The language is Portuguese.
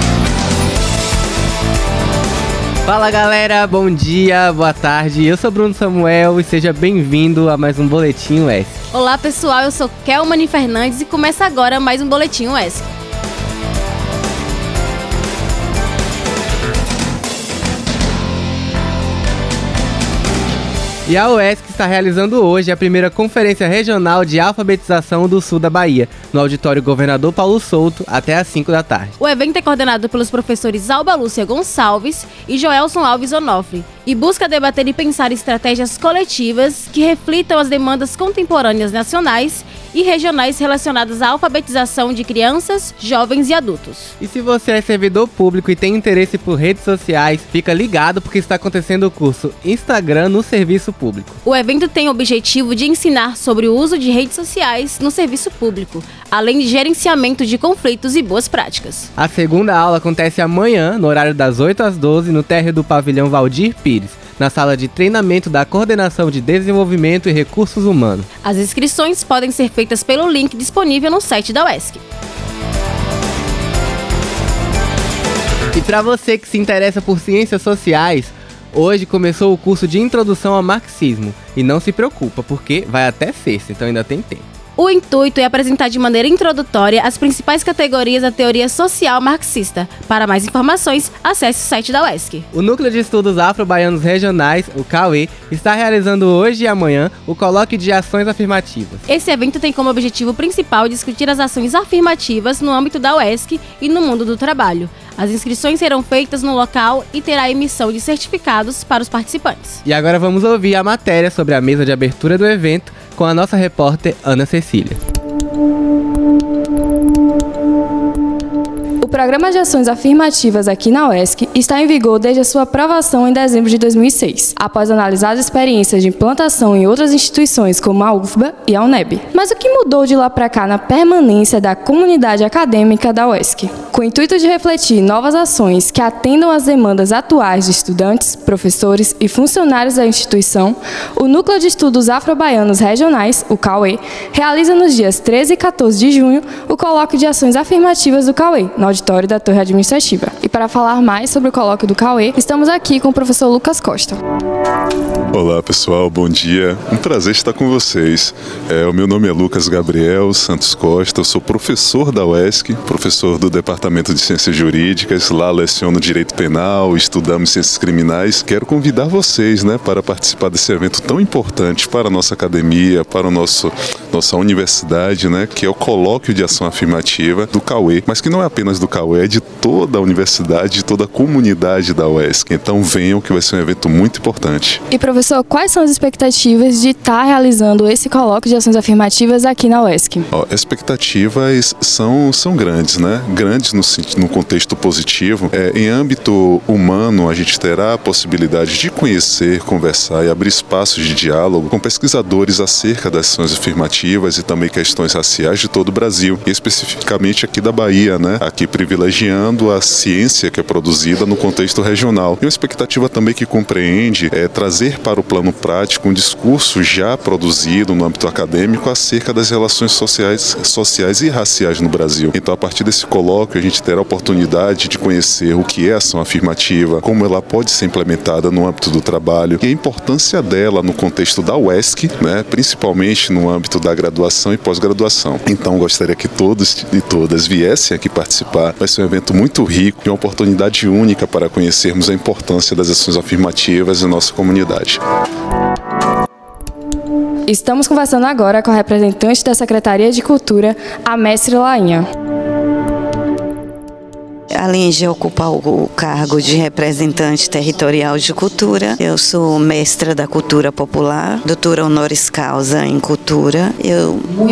Fala galera, bom dia, boa tarde. Eu sou Bruno Samuel e seja bem-vindo a mais um Boletim UESC. Olá pessoal, eu sou Kelmani Fernandes e começa agora mais um Boletim UESC. E a UESC está realizando hoje a primeira Conferência Regional de Alfabetização do Sul da Bahia, no Auditório Governador Paulo Souto, até às 5 da tarde. O evento é coordenado pelos professores Alba Lúcia Gonçalves e Joelson Alves Onofre e busca debater e pensar estratégias coletivas que reflitam as demandas contemporâneas nacionais e regionais relacionadas à alfabetização de crianças, jovens e adultos. E se você é servidor público e tem interesse por redes sociais, fica ligado porque está acontecendo o curso Instagram no Serviço Público. O evento tem o objetivo de ensinar sobre o uso de redes sociais no serviço público, além de gerenciamento de conflitos e boas práticas. A segunda aula acontece amanhã, no horário das 8 às 12, no térreo do pavilhão Valdir Pires na sala de treinamento da Coordenação de Desenvolvimento e Recursos Humanos. As inscrições podem ser feitas pelo link disponível no site da UESC. E para você que se interessa por ciências sociais, hoje começou o curso de Introdução ao Marxismo. E não se preocupa, porque vai até sexta, então ainda tem tempo. O intuito é apresentar de maneira introdutória as principais categorias da teoria social marxista. Para mais informações, acesse o site da UESC. O Núcleo de Estudos Afro-Baianos Regionais, o CAUE, está realizando hoje e amanhã o Colóquio de Ações Afirmativas. Esse evento tem como objetivo principal discutir as ações afirmativas no âmbito da UESC e no mundo do trabalho. As inscrições serão feitas no local e terá emissão de certificados para os participantes. E agora vamos ouvir a matéria sobre a mesa de abertura do evento com a nossa repórter Ana Cecília. Programa de Ações Afirmativas aqui na UESC está em vigor desde a sua aprovação em dezembro de 2006, após analisar as experiências de implantação em outras instituições como a UFBA e a UNEB. Mas o que mudou de lá para cá na permanência da comunidade acadêmica da UESC? Com o intuito de refletir novas ações que atendam às demandas atuais de estudantes, professores e funcionários da instituição, o Núcleo de Estudos Afro-Baianos Regionais, o CAUE, realiza nos dias 13 e 14 de junho o Colóquio de Ações Afirmativas do CAUE, no auditório da Torre Administrativa. E para falar mais sobre o colóquio do CAUE, estamos aqui com o professor Lucas Costa. Olá pessoal, bom dia. Um prazer estar com vocês. É, o meu nome é Lucas Gabriel Santos Costa, eu sou professor da UESC, professor do Departamento de Ciências Jurídicas, lá leciono Direito Penal, estudamos Ciências Criminais. Quero convidar vocês né, para participar desse evento tão importante para a nossa academia, para a nossa universidade, né, que é o Colóquio de Ação Afirmativa do CAUE, mas que não é apenas do CAUE, é de toda a universidade, de toda a comunidade da UESC. Então venham que vai ser um evento muito importante. E professor, quais são as expectativas de estar realizando esse colóquio de ações afirmativas aqui na UESC? Ó, expectativas são, são grandes, né? Grandes no, no contexto positivo. É, em âmbito humano, a gente terá a possibilidade de conhecer, conversar e abrir espaços de diálogo com pesquisadores acerca das ações afirmativas e também questões raciais de todo o Brasil, e especificamente aqui da Bahia, né? Aqui privilegiando a ciência que é produzida no contexto regional. E uma expectativa também que compreende é, trazer para o plano prático um discurso já produzido no âmbito acadêmico acerca das relações sociais, sociais e raciais no Brasil. Então, a partir desse colóquio, a gente terá a oportunidade de conhecer o que é ação afirmativa, como ela pode ser implementada no âmbito do trabalho e a importância dela no contexto da UESC, né, principalmente no âmbito da graduação e pós-graduação. Então, gostaria que todos e todas viessem aqui participar. Vai ser um evento muito rico e uma oportunidade única para conhecermos a importância das ações afirmativas em nossa comunidade. Estamos conversando agora com a representante da Secretaria de Cultura, a mestre Lainha. Além de ocupar o cargo de representante territorial de cultura, eu sou mestra da cultura popular, doutora honoris causa em cultura. Eu